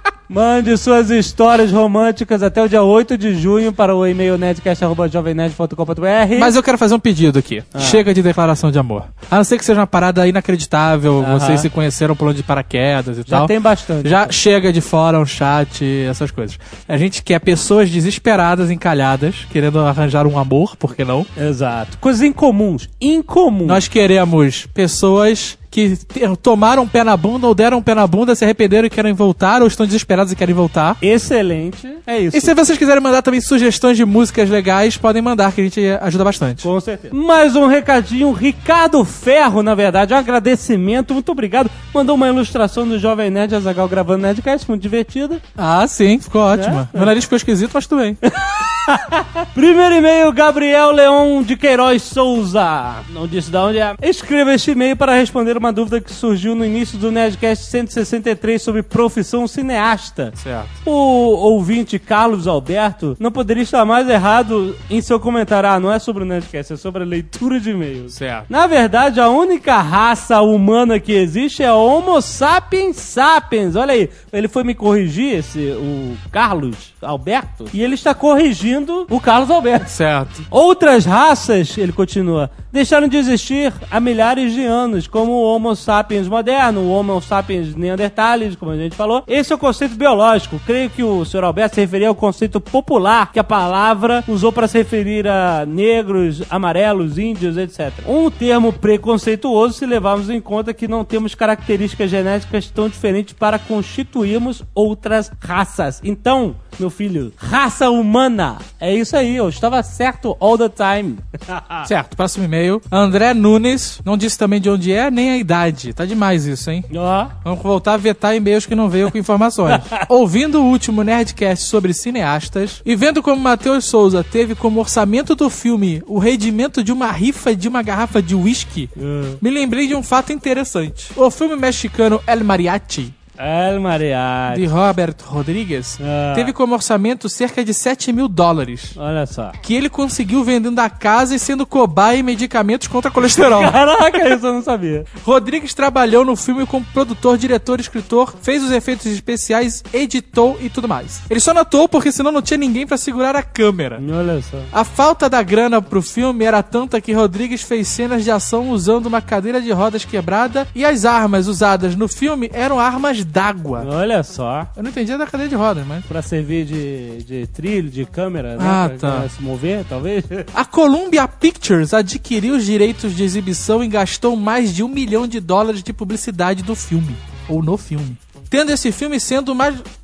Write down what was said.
Mande suas histórias românticas até o dia 8 de junho para o e-mail nerdcast.jovemnerd.com.br. Mas eu quero fazer um pedido aqui. Chega de declaração de amor. A não ser que seja uma parada inacreditável, vocês se conheceram pulando de paraquedas e já tal. tem bastante. Já chega de fora um chat, essas coisas. A gente quer pessoas desesperadas, encalhadas, querendo arranjar um amor, por que não? Exato. Coisas incomuns. Incomuns. Nós queremos pessoas que tomaram pé na bunda ou deram um pé na bunda, se arrependeram e querem voltar, ou estão desesperados e querem voltar. Excelente. É isso. E se vocês quiserem mandar também sugestões de músicas legais, podem mandar, que a gente ajuda bastante. Com certeza. Mais um recadinho, Ricardo Ferro, na verdade, um agradecimento, muito obrigado. Mandou uma ilustração do Jovem Nerd Azagal gravando Nerdcast, muito divertida. Ah, sim, ficou ótima. É? Meu nariz ficou esquisito, mas tudo bem. Primeiro e-mail, Gabriel Leon de Queiroz Souza. Não disse de onde é. Escreva este e-mail para responder uma dúvida que surgiu no início do Nerdcast 163 sobre profissão cineasta. Certo. O ouvinte Carlos Alberto não poderia estar mais errado em seu comentário. Ah, não é sobre o Nerdcast, é sobre a leitura de e-mails. Certo. Na verdade, a única raça humana que existe é Homo sapiens sapiens. Olha aí, ele foi me corrigir, esse, o Carlos Alberto, e ele está corrigindo o Carlos Alberto. Certo. Outras raças, ele continua, deixaram de existir há milhares de anos, como o Homo sapiens moderno, o Homo sapiens neanderthalis, como a gente falou. Esse é o conceito biológico. Creio que o Sr. Alberto se referia ao conceito popular que a palavra usou para se referir a negros, amarelos, índios, etc. Um termo preconceituoso se levarmos em conta que não temos características genéticas tão diferentes para constituirmos outras raças. Então, meu filho, raça humana É isso aí, eu estava certo all the time. Certo, próximo e-mail. André Nunes, não disse também de onde é, nem a idade. Tá demais isso, hein? Ó, Vamos voltar a vetar e-mails que não veio com informações. Ouvindo o último Nerdcast sobre cineastas e vendo como Matheus Souza teve como orçamento do filme o rendimento de uma rifa de uma garrafa de whisky, me lembrei de um fato interessante. O filme mexicano El Mariachi, El Mariachi. de Robert Rodrigues, Ah. teve como orçamento cerca de 7 mil dólares. Olha só. Que ele conseguiu vendendo a casa e sendo cobaia em medicamentos contra colesterol. Caraca, isso eu não sabia. Rodrigues trabalhou no filme como produtor, diretor, escritor, fez os efeitos especiais, editou e tudo mais. Ele só não atuou porque senão não tinha ninguém pra segurar a câmera. Olha só. A falta da grana pro filme era tanta que Rodrigues fez cenas de ação usando uma cadeira de rodas quebrada e as armas usadas no filme eram armas d'água. Olha só. Eu não entendi da cadeira de rodas, mas. Pra servir de, de trilho, de câmera, né? Ah, pra, tá. pra se mover, talvez. A Columbia Pictures adquiriu os direitos de exibição e gastou mais de um milhão de dólares de publicidade do filme. Ou no filme. Tendo esse filme sendo mais.